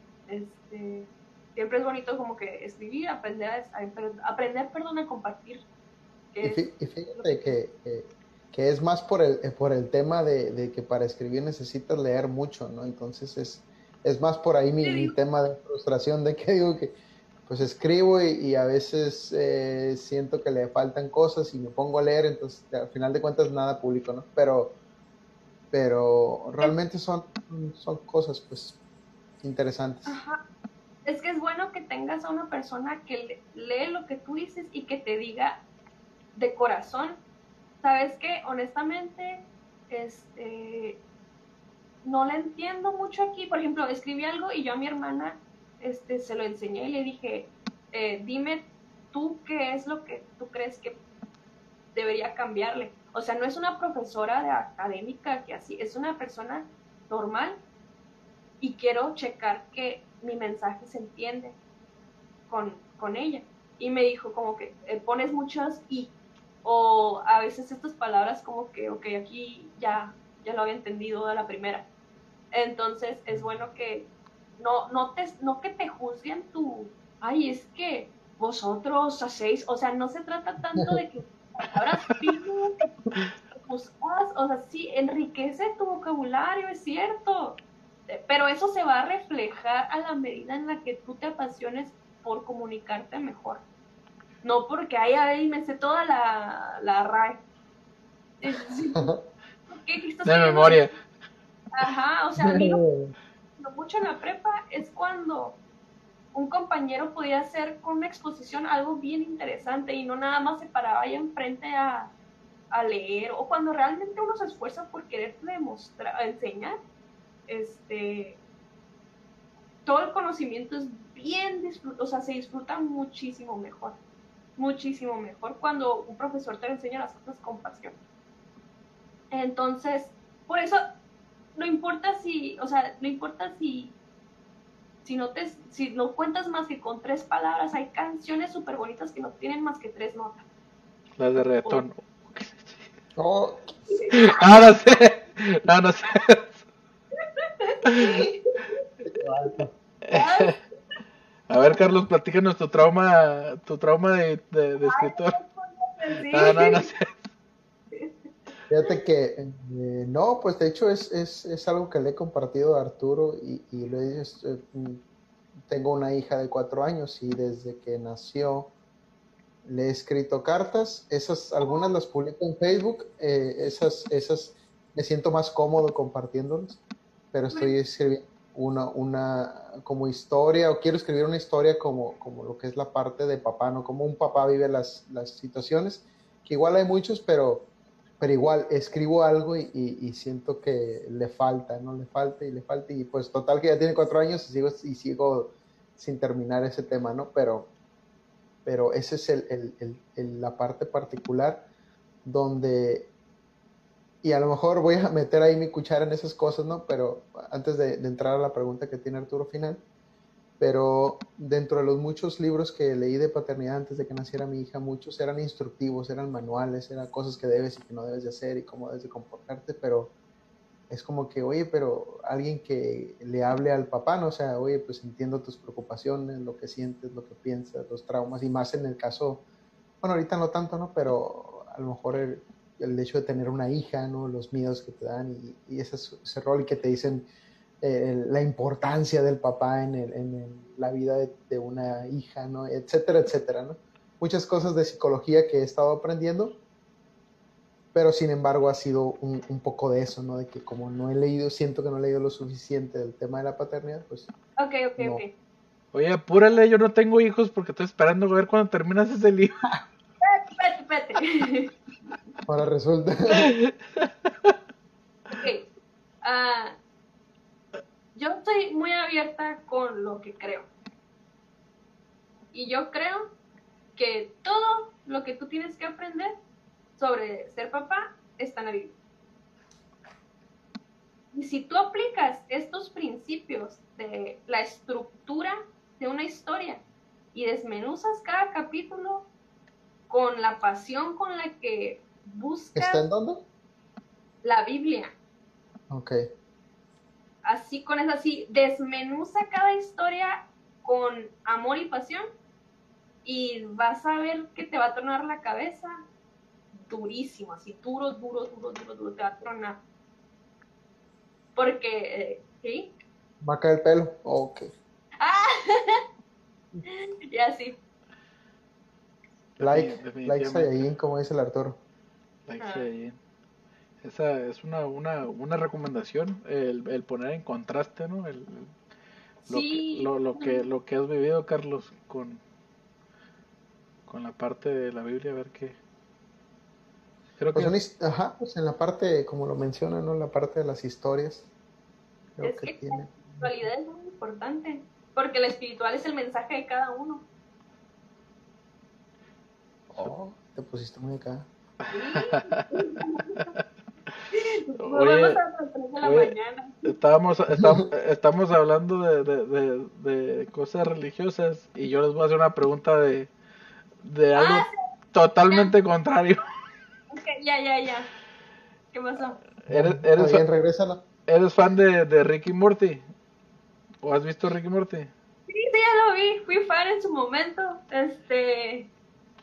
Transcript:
Este, siempre es bonito como que escribir, aprender a, aprender, perdón, a compartir. que Y, es- fí- y fíjate que, que, que es más por el, por el tema de, de que para escribir necesitas leer mucho, ¿no? Entonces es, es más por ahí mi, tema de frustración, de que digo que pues escribo y, y a veces eh, siento que le faltan cosas y me pongo a leer, entonces al final de cuentas nada publico, ¿no? Pero, pero realmente son, son cosas pues interesantes. Ajá. Es que es bueno que tengas a una persona que le- lee lo que tú dices y que te diga de corazón. Sabes que honestamente, este, no le entiendo mucho aquí. Por ejemplo, escribí algo y yo a mi hermana, este, se lo enseñé y le dije, eh, dime tú qué es lo que tú crees que debería cambiarle. O sea, no es una profesora de académica que así, es una persona normal y quiero checar que mi mensaje se entiende con, con ella. Y me dijo como que eh, pones muchas y, o a veces estas palabras como que, ok, aquí ya, ya lo había entendido de la primera. Entonces es bueno que no, no, te, no que te juzguen tu, ay, es que vosotros hacéis, o sea, no se trata tanto de que palabras finas o sea, sí, enriquece tu vocabulario, es cierto, eh, pero eso se va a reflejar a la medida en la que tú te apasiones por comunicarte mejor. No porque ay, ay, me sé toda la, la RAE. Es- sí, ¿qué- qué estás De memoria. Ajá, o sea, a mí lo lo mucho en la prepa es cuando un compañero podía hacer con una exposición algo bien interesante y no nada más se paraba ahí enfrente a, a leer o cuando realmente uno se esfuerza por querer demostrar, enseñar, este, todo el conocimiento es bien disfrutado, o sea, se disfruta muchísimo mejor. muchísimo mejor cuando un profesor te enseña las cosas con pasión. Entonces, por eso, no importa si, o sea, no importa si, si no te, si no cuentas más que con tres palabras, hay canciones súper bonitas que no tienen más que tres notas. Las de reggaetón. Oh, Ah, no sé. No, no sé. A ver, Carlos, platícanos tu trauma, tu trauma de, de, de escritor. No, no, no sé. Fíjate que eh, no, pues de hecho es, es, es algo que le he compartido a Arturo y, y es, eh, tengo una hija de cuatro años y desde que nació le he escrito cartas, esas algunas las publico en Facebook, eh, esas, esas me siento más cómodo compartiéndolas, pero estoy escribiendo una, una como historia o quiero escribir una historia como, como lo que es la parte de papá, ¿no? Como un papá vive las, las situaciones, que igual hay muchos, pero pero igual escribo algo y, y- y siento que le falta, ¿no? Le falta y le falta y pues total que ya tiene cuatro años y sigo, y sigo sin terminar ese tema, ¿no? Pero, pero esa es el, el- el- el- la parte particular donde, y a lo mejor voy a meter ahí mi cuchara en esas cosas, ¿no? Pero antes de, de entrar a la pregunta que tiene Arturo final, pero dentro de los muchos libros que leí de paternidad antes de que naciera mi hija, muchos eran instructivos, eran manuales, eran cosas que debes y que no debes de hacer y cómo debes de comportarte, pero es como que, oye, pero alguien que le hable al papá, ¿no? O sea, oye, pues entiendo tus preocupaciones, lo que sientes, lo que piensas, los traumas, y más en el caso, bueno, ahorita no tanto, ¿no? Pero a lo mejor el, el hecho de tener una hija, ¿no? Los miedos que te dan y, y ese, ese rol que te dicen eh, la importancia del papá en, el- en el- la vida de, de una hija, ¿no? Etcétera, etcétera, ¿no? Muchas cosas de psicología que he estado aprendiendo, pero sin embargo ha sido un, un poco de eso, ¿no? De que como no he leído, siento que no he leído lo suficiente del tema de la paternidad, pues Ok, ok, No. ok. Oye, apúrale, yo no tengo hijos porque estoy esperando a ver cuando terminas ese libro. Espérate, espérate. ahora resulta. Ok. Ah, yo estoy muy abierta con lo que creo. Y yo creo que todo lo que tú tienes que aprender sobre ser papá está en la Biblia. Y si tú aplicas estos principios de la estructura de una historia y desmenuzas cada capítulo con la pasión con la que buscas ¿Está en dónde? la Biblia, Ok. así con eso, así, desmenuza cada historia con amor y pasión y vas a ver que te va a tronar la cabeza durísimo, así, duro, duro, duro, duro, duro, te va a tronar. Porque, eh, ¿sí? ¿Va a caer el pelo? Ok. Y así. Like, Definitivamente. like Saiyajin, como dice el Arturo. Esa es una, una, una recomendación, el, el poner en contraste, ¿no? El, el- lo, Sí. que, lo, lo que lo que has vivido, Carlos, con, con la parte de la Biblia, a ver qué. Creo Pues, que his- ajá, pues en la parte, como lo menciona, ¿no? En la parte de las historias. Creo Es que que tiene. la espiritualidad es muy importante, porque la espiritual es el mensaje de cada uno. Oh, te pusiste muy acá. Nos Oye, vemos a las 3 de la oye, mañana. estábamos, estamos, estamos hablando de, de, de, de cosas religiosas y yo les voy a hacer una pregunta de, de algo Ah, totalmente contrario. Ya, ya, ya. ¿Qué pasó? ¿Eres, eres, bien, fa- regrésala. ¿Eres fan de, de Ricky Morty? ¿O has visto Ricky Morty? Sí, sí, ya lo vi. Fui fan en su momento. Este.